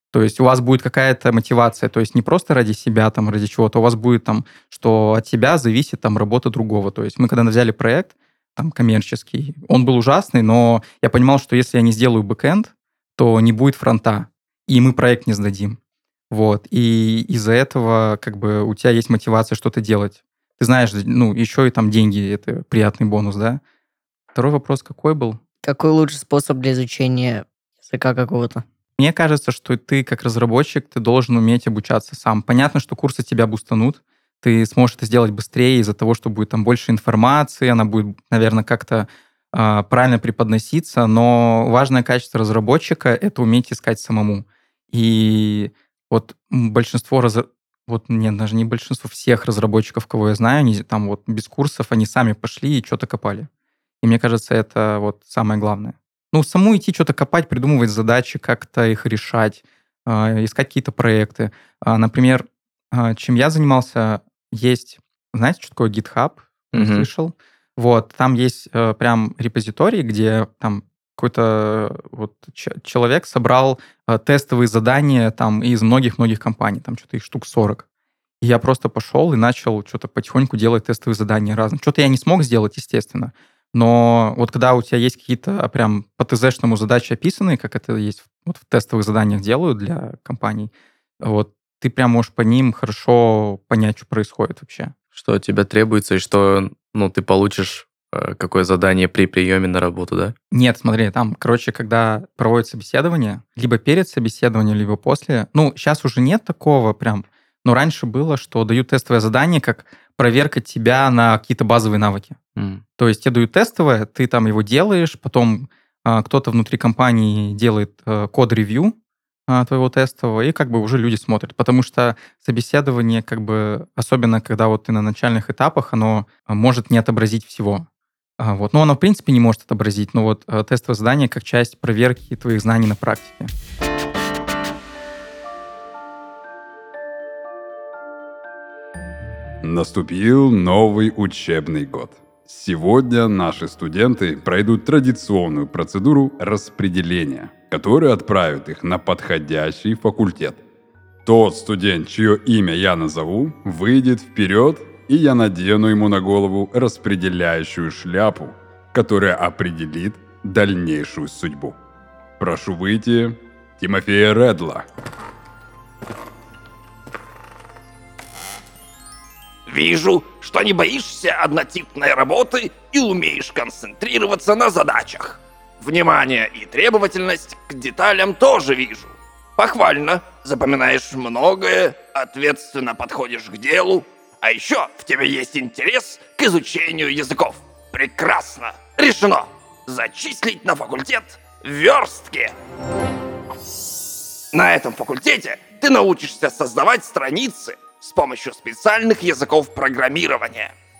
То есть у вас будет какая-то мотивация, то есть не просто ради себя, там, ради чего-то, у вас будет там, что от тебя зависит там работа другого. То есть мы когда взяли проект, там, коммерческий, он был ужасный, но я понимал, что если я не сделаю бэкэнд, то не будет фронта, и мы проект не сдадим. Вот. И из-за этого как бы у тебя есть мотивация что-то делать ты знаешь, ну, еще и там деньги, это приятный бонус, да? Второй вопрос какой был? Какой лучший способ для изучения языка какого-то? Мне кажется, что ты как разработчик, ты должен уметь обучаться сам. Понятно, что курсы тебя бустанут, ты сможешь это сделать быстрее из-за того, что будет там больше информации, она будет, наверное, как-то э, правильно преподноситься, но важное качество разработчика — это уметь искать самому. И вот большинство раз вот нет, даже не большинство всех разработчиков, кого я знаю, они там вот без курсов, они сами пошли и что-то копали. И мне кажется, это вот самое главное. Ну, саму идти что-то копать, придумывать задачи, как-то их решать, э, искать какие-то проекты. Э, например, э, чем я занимался, есть, знаете, что такое GitHub? Mm-hmm. Слышал? Вот, там есть э, прям репозиторий, где там какой-то вот человек собрал э, тестовые задания там из многих-многих компаний, там что-то их штук 40. И я просто пошел и начал что-то потихоньку делать тестовые задания разные. Что-то я не смог сделать, естественно, но вот когда у тебя есть какие-то прям по ТЗ-шному задачи описанные, как это есть вот в тестовых заданиях делают для компаний, вот ты прям можешь по ним хорошо понять, что происходит вообще. Что тебя требуется и что ну, ты получишь какое задание при приеме на работу, да? Нет, смотри, там, короче, когда проводят собеседование, либо перед собеседованием, либо после, ну, сейчас уже нет такого прям, но раньше было, что дают тестовое задание, как проверка тебя на какие-то базовые навыки. Mm. То есть тебе дают тестовое, ты там его делаешь, потом а, кто-то внутри компании делает а, код-ревью а, твоего тестового, и как бы уже люди смотрят. Потому что собеседование, как бы, особенно когда вот ты на начальных этапах, оно может не отобразить всего. А, вот. Но оно, в принципе, не может отобразить, но вот э, тестовое задание как часть проверки твоих знаний на практике. Наступил новый учебный год. Сегодня наши студенты пройдут традиционную процедуру распределения, которая отправит их на подходящий факультет. Тот студент, чье имя я назову, выйдет вперед и я надену ему на голову распределяющую шляпу, которая определит дальнейшую судьбу. Прошу выйти Тимофея Редла. Вижу, что не боишься однотипной работы и умеешь концентрироваться на задачах. Внимание и требовательность к деталям тоже вижу. Похвально, запоминаешь многое, ответственно подходишь к делу, а еще в тебе есть интерес к изучению языков. Прекрасно! Решено! Зачислить на факультет верстки. На этом факультете ты научишься создавать страницы с помощью специальных языков программирования,